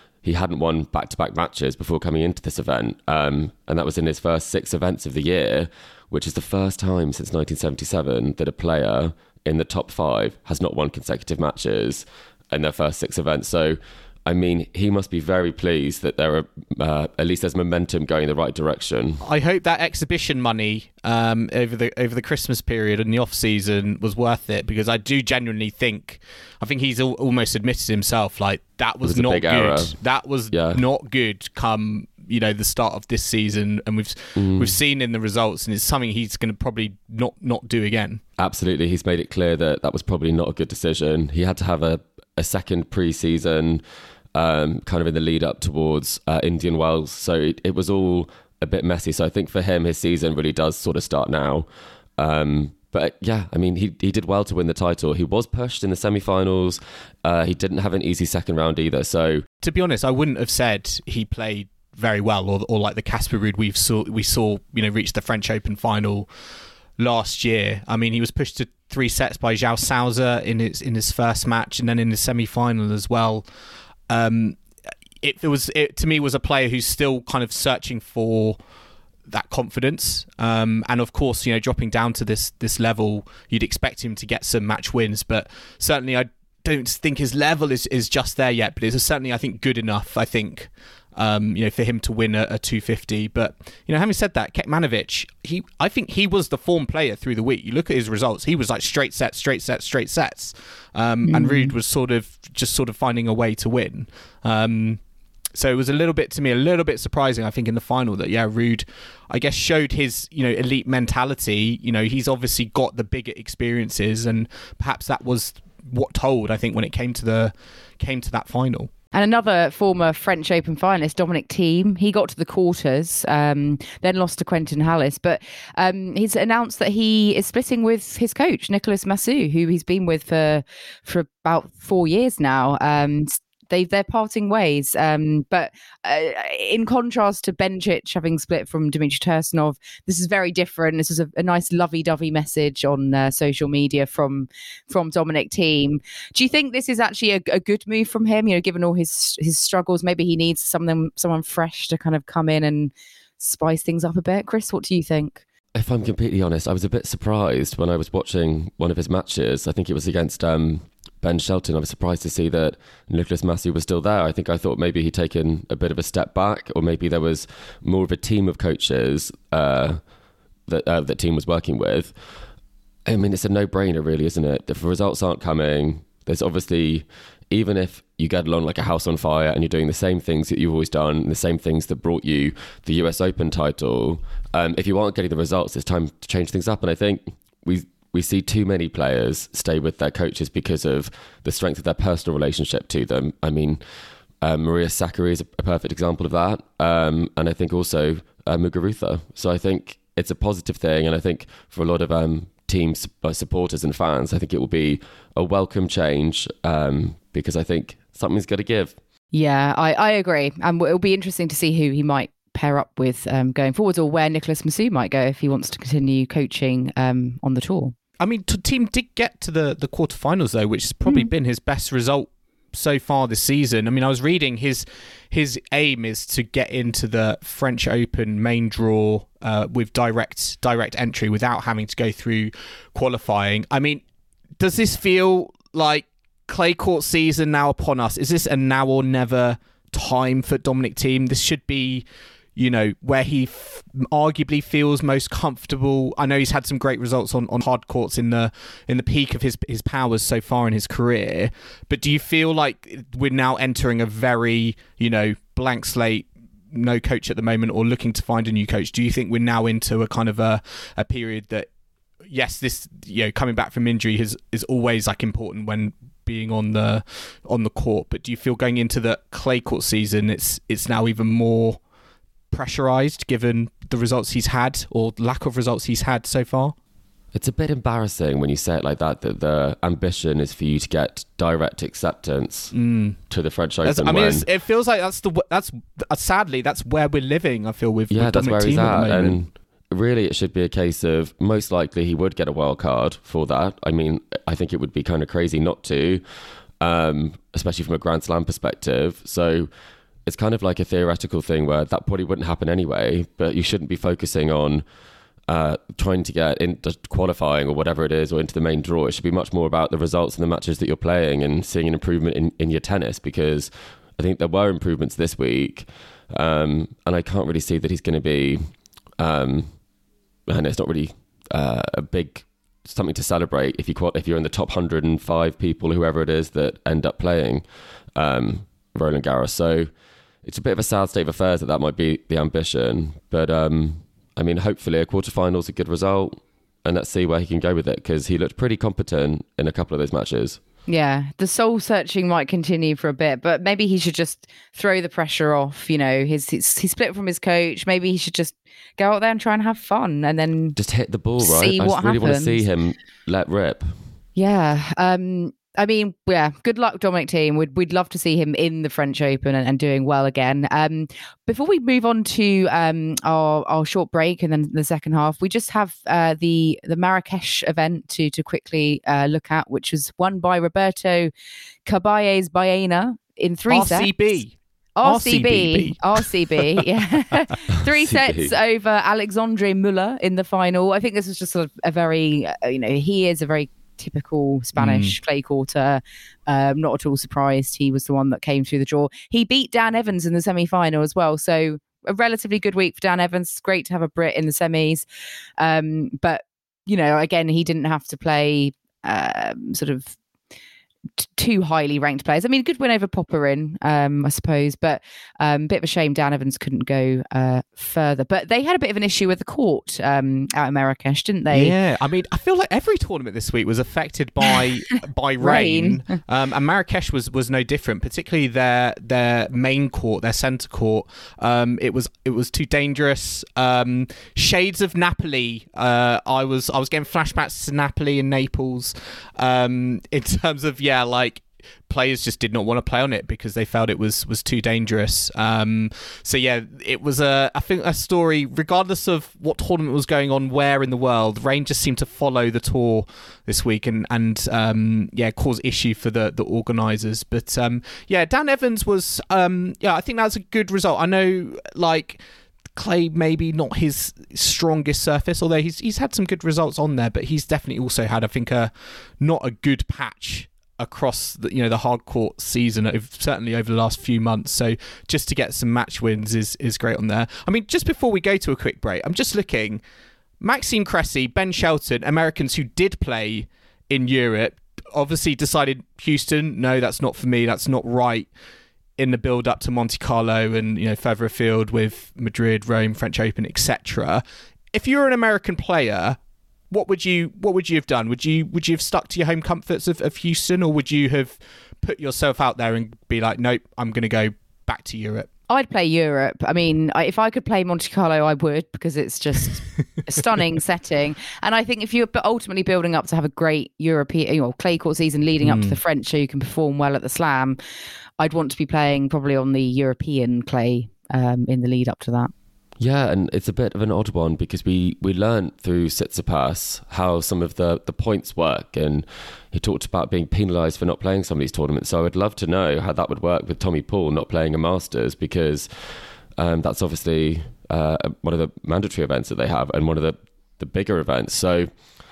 he hadn't won back to back matches before coming into this event. Um, and that was in his first six events of the year, which is the first time since 1977 that a player in the top five has not won consecutive matches in their first six events. So I mean, he must be very pleased that there are uh, at least there's momentum going in the right direction. I hope that exhibition money um, over the over the Christmas period and the off season was worth it because I do genuinely think I think he's al- almost admitted himself like that was, was not good. Error. That was yeah. not good. Come you know the start of this season, and we've mm. we've seen in the results, and it's something he's going to probably not not do again. Absolutely, he's made it clear that that was probably not a good decision. He had to have a a second preseason, um, kind of in the lead up towards uh, Indian Wells. So it, it, was all a bit messy. So I think for him, his season really does sort of start now. Um, but yeah, I mean, he he did well to win the title. He was pushed in the semi-finals. Uh, he didn't have an easy second round either. So to be honest, I wouldn't have said he played very well, or or like the Casper Ruud we've saw we saw you know reach the French Open final last year. I mean, he was pushed to three sets by João Sousa in his in his first match, and then in the semi final as well. Um, it, it, was it to me was a player who's still kind of searching for that confidence, um, and of course, you know, dropping down to this this level, you'd expect him to get some match wins, but certainly I don't think his level is, is just there yet, but it's certainly I think good enough. I think um, you know, for him to win a, a 250. But you know, having said that, Kecmanovic, he, I think he was the form player through the week. You look at his results; he was like straight sets, straight sets, straight sets, um, mm. and Ruud was sort of just sort of finding a way to win. Um, so it was a little bit to me a little bit surprising i think in the final that yeah Ruud i guess showed his you know elite mentality you know he's obviously got the bigger experiences and perhaps that was what told i think when it came to the came to that final and another former French Open finalist, Dominic Thiem, he got to the quarters, um, then lost to Quentin Halys. But um, he's announced that he is splitting with his coach, Nicolas Massu, who he's been with for for about four years now. Um, they they're parting ways. Um, but uh, in contrast to Bencic having split from Dmitry Tursunov, this is very different. This is a, a nice lovey-dovey message on uh, social media from from Dominic Thiem. Do you think this is actually a, a, good move from him? You know, given all his his struggles, maybe he needs something someone fresh to kind of come in and spice things up a bit. Chris, what do you think? If I'm completely honest, I was a bit surprised when I was watching one of his matches. I think it was against um, Ben Shelton. I was surprised to see that Nicholas Massu was still there. I think I thought maybe he'd taken a bit of a step back, or maybe there was more of a team of coaches uh, that uh, that team was working with. I mean, it's a no-brainer, really, isn't it? If results aren't coming, there's obviously even if you get along like a house on fire and you're doing the same things that you've always done, the same things that brought you the US Open title, um, if you aren't getting the results, it's time to change things up. And I think we we see too many players stay with their coaches because of the strength of their personal relationship to them. I mean, uh, Maria Sakkari is a, perfect example of that, um, and I think also uh, Muguruza. So I think it's a positive thing, and I think for a lot of um, teams, uh, supporters, and fans, I think it will be a welcome change um, because I think something's got to give. Yeah, I, I agree, and it'll be interesting to see who he might pair up with um, going forwards, or where Nicholas Massu might go if he wants to continue coaching um, on the tour. I mean, Thiem did get to the the quarterfinals though, which has probably mm. been his best result so far this season. I mean, I was reading his his aim is to get into the French Open main draw uh, with direct direct entry without having to go through qualifying. I mean, does this feel like clay court season now upon us? Is this a now or never time for Dominic Thiem? This should be you know, where he f- arguably feels most comfortable. I know he's had some great results on, on hard courts in the in the peak of his his powers so far in his career. But do you feel like we're now entering a very, you know, blank slate no coach at the moment or looking to find a new coach do you think we're now into a kind of a, a period that yes this you know coming back from injury is is always like important when being on the on the court but do you feel going into the clay court season it's it's now even more pressurized given the results he's had or lack of results he's had so far? It's a bit embarrassing when you say it like that. That the ambition is for you to get direct acceptance to the French Open. That's- I mean, it feels like that's the that's uh, sadly that's where we're living. I feel with yeah, with that's Dominic where he's at at. And really, it should be a case of most likely he would get a wild card for that. I mean, I think it would be kind of crazy not to, um, especially from a Grand Slam perspective. So it's kind of like a theoretical thing where that probably wouldn't happen anyway, but you shouldn't be focusing on. Uh, trying to get into qualifying or whatever it is, or into the main draw. It should be much more about the results in the matches that you're playing and seeing an improvement in, in your tennis because I think there were improvements this week. Um, and I can't really see that he's going to be, um, and it's not really uh, a big something to celebrate if you if you're in the top 105 people, whoever it is that end up playing um, Roland Garros. So it's a bit of a sad state of affairs that that might be the ambition. But um, I mean, hopefully a quarterfinal's a good result, and let's see where he can go with it because he looked pretty competent in a couple of those matches. Yeah, the soul searching might continue for a bit, but maybe he should just throw the pressure off. You know, his, his he split from his coach. Maybe he should just go out there and try and have fun, and then Just hit the ball right. See I what just really want to see him let rip. yeah. Um, I mean, yeah. Good luck, Dominic Thiem. We'd we'd love to see him in the French Open and, and doing well again. Um, before we move on to um our our short break and then the second half, we just have uh the the Marrakesh event to to quickly uh, look at, which was won by Roberto Carballes Baena in three sets. RCB. RCB, RCB, yeah, three RCB. sets over Alexandre Muller in the final. I think this was just sort of a very, uh, you know, he is a very typical Spanish clay quarter. Um, not at all surprised he was the one that came through the draw. He beat Dan Evans in the semi final as well. So a relatively good week for Dan Evans. It's great to have a Brit in the semis, um, but you know, again, he didn't have to play um, sort of t- too highly ranked players. I mean, a good win over Popyrin, um, I suppose, but um, bit of a shame Dan Evans couldn't go uh, further. But they had a bit of an issue with the court um, out in Marrakesh, didn't they? Yeah, I mean, I feel like every tournament this week was affected by by rain, Rain. um, and Marrakesh was was no different. Particularly their their main court, their centre court. Um, it was it was too dangerous. Um, shades of Napoli. Uh, I was I was getting flashbacks to Napoli and Naples. Um, in terms of yeah, like players just did not want to play on it because they felt it was was too dangerous. Um, so yeah, it was a I think a story regardless of what tournament was going on where in the world. Just seemed to follow the tour this week and and um, yeah cause issue for the the organisers. But um, yeah, Dan Evans was um, yeah I think that was a good result. I know like. Clay maybe not his strongest surface, although he's he's had some good results on there, but he's definitely also had I think a not a good patch across the you know the hard court season certainly over the last few months so just to get some match wins is is great on there i mean just before we go to a quick break i'm just looking maxime cressy ben shelton americans who did play in europe obviously decided houston no that's not for me that's not right in the build up to Monte Carlo and you know further afield with Madrid, Rome, French Open, etc. If you're an American player, what would you what would you have done? Would you would you have stuck to your home comforts of, of Houston, or would you have put yourself out there and be like, nope, I'm going to go back to Europe? I'd play Europe. I mean, I- if I could play Monte Carlo, I would because it's just a stunning setting. And I think if you're ultimately building up to have a great European, you know, clay court season leading up to the French, so you can perform well at the Slam, I'd want to be playing probably on the European clay um, in the lead up to that. Yeah, and it's a bit of an odd one because we we learned through Tsitsipas how some of the the points work, and he talked about being penalised for not playing some of these tournaments. So I would love to know how that would work with Tommy Paul not playing a Masters because um, that's obviously uh, one of the mandatory events that they have and one of the the bigger events. So